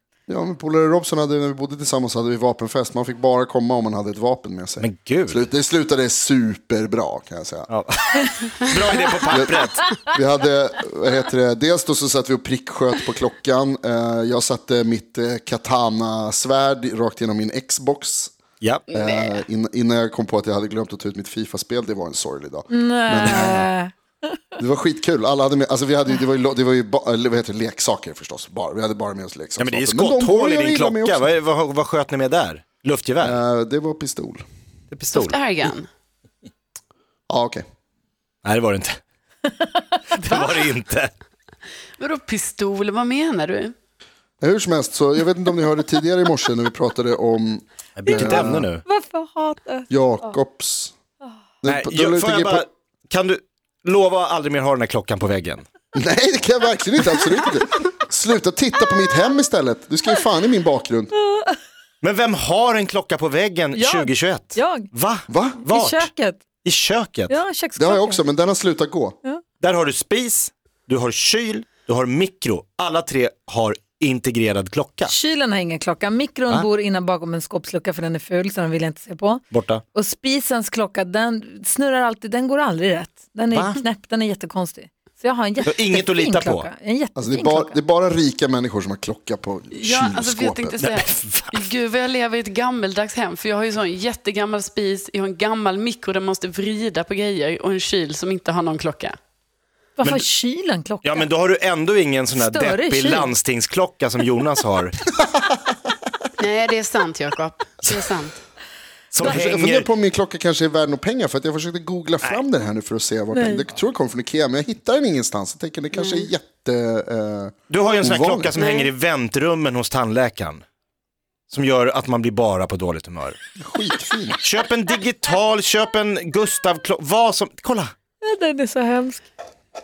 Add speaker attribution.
Speaker 1: Ja, men polare Robson hade, när vi bodde tillsammans hade vi vapenfest. Man fick bara komma om man hade ett vapen med sig.
Speaker 2: Men gud.
Speaker 1: Slut- Det slutade superbra kan jag säga.
Speaker 2: Ja. Bra idé på pappret.
Speaker 1: Vi hade, vad heter det, dels då så satt vi och pricksköt på klockan. Eh, Jag satte mitt eh, katana-svärd rakt genom min Xbox.
Speaker 2: Ja.
Speaker 1: eh, inn- Innan jag kom på att jag hade glömt att ta ut mitt Fifa-spel, det var en sorglig dag.
Speaker 3: Nej.
Speaker 1: Det var skitkul, alla hade med, alltså vi hade, ju- det var ju, lo- det var ju ba, eller vad heter det, leksaker förstås, bara. vi hade bara med oss
Speaker 2: Ja,
Speaker 1: leksaker.
Speaker 2: men det är ju
Speaker 1: de
Speaker 2: skotthål i
Speaker 1: började
Speaker 2: din
Speaker 1: illa mig
Speaker 2: klocka.
Speaker 1: också.
Speaker 2: Vad, vad, vad sköt ni med där? Luftgevär?
Speaker 1: Eh, Det var pistol.
Speaker 2: Det är Pistol?
Speaker 4: Ergan.
Speaker 1: Ja, okej.
Speaker 2: Nej, det var det inte. Det var det inte.
Speaker 4: Vadå pistol, vad menar du?
Speaker 1: Hur som helst, så jag vet inte om ni hörde tidigare i morse när vi pratade om
Speaker 2: Vilket ämne nu?
Speaker 3: Varför hatar
Speaker 1: Jakobs...
Speaker 2: Nej,
Speaker 1: Du- du la
Speaker 2: jag,
Speaker 1: ut
Speaker 2: får
Speaker 1: en
Speaker 2: jag
Speaker 1: grej på-
Speaker 2: bara, kan du lova att aldrig mer ha den här klockan på väggen?
Speaker 1: Nej, det kan jag verkligen inte. Absolut inte. Sluta titta på mitt hem istället. Du ska ju fan i min bakgrund.
Speaker 2: Men vem har en klocka på väggen
Speaker 3: Jag.
Speaker 2: 2021?
Speaker 3: jag?
Speaker 2: Va?
Speaker 1: Va?
Speaker 2: Vart?
Speaker 3: I köket.
Speaker 2: I köket?
Speaker 3: Ja,
Speaker 1: Det
Speaker 3: köksklockan.
Speaker 1: har jag också, men den har slutat gå.
Speaker 2: Där har du spis, du har kyl, du har mikro. Alla tre har integrerad klocka.
Speaker 3: Kylen har ingen klocka. Mikron
Speaker 2: Va?
Speaker 3: bor innan bakom en skåpslucka för den är ful så den vill jag inte se på.
Speaker 2: Borta.
Speaker 3: Och spisens klocka den snurrar alltid, den går aldrig rätt. Den är
Speaker 2: Va?
Speaker 3: knäpp, den är jättekonstig. Så jag har en jättefin
Speaker 2: inget att lita på.
Speaker 3: klocka. En jättefin
Speaker 1: Alltså, det, är bara,
Speaker 3: klocka.
Speaker 1: det är bara rika människor som har klocka på
Speaker 4: Ja, alltså, för jag tänkte
Speaker 1: kylskåpet.
Speaker 4: säga, gud vad jag lever i ett gammeldags hem, för jag har ju sån jättegammal spis, jag har en gammal mikro där man måste vrida på grejer och en kyl som inte har någon klocka.
Speaker 3: Varför har kylen klocka?
Speaker 2: Ja, men då har du ändå ingen sån där
Speaker 3: Större
Speaker 2: deppig
Speaker 3: kyl.
Speaker 2: landstingsklocka som Jonas har.
Speaker 4: Nej, det är sant Jakob, det är sant.
Speaker 2: Som
Speaker 1: Jag funderar
Speaker 2: hänger...
Speaker 1: på om min klocka kanske är värd några pengar för att jag försökte googla fram den här nu för att se vart den... Jag tror den kom från Ikea, men jag hittar den ingenstans. Jag tänker det kanske är jätte... Eh,
Speaker 2: Du har ju en sån här
Speaker 1: ovanligt.
Speaker 2: klocka som hänger i väntrummen hos tandläkaren. Som gör att man blir bara på dåligt humör.
Speaker 1: skitfin.
Speaker 2: Köp en digital, köp en Gustav-klocka, vad som... Kolla!
Speaker 3: Den är så hemsk.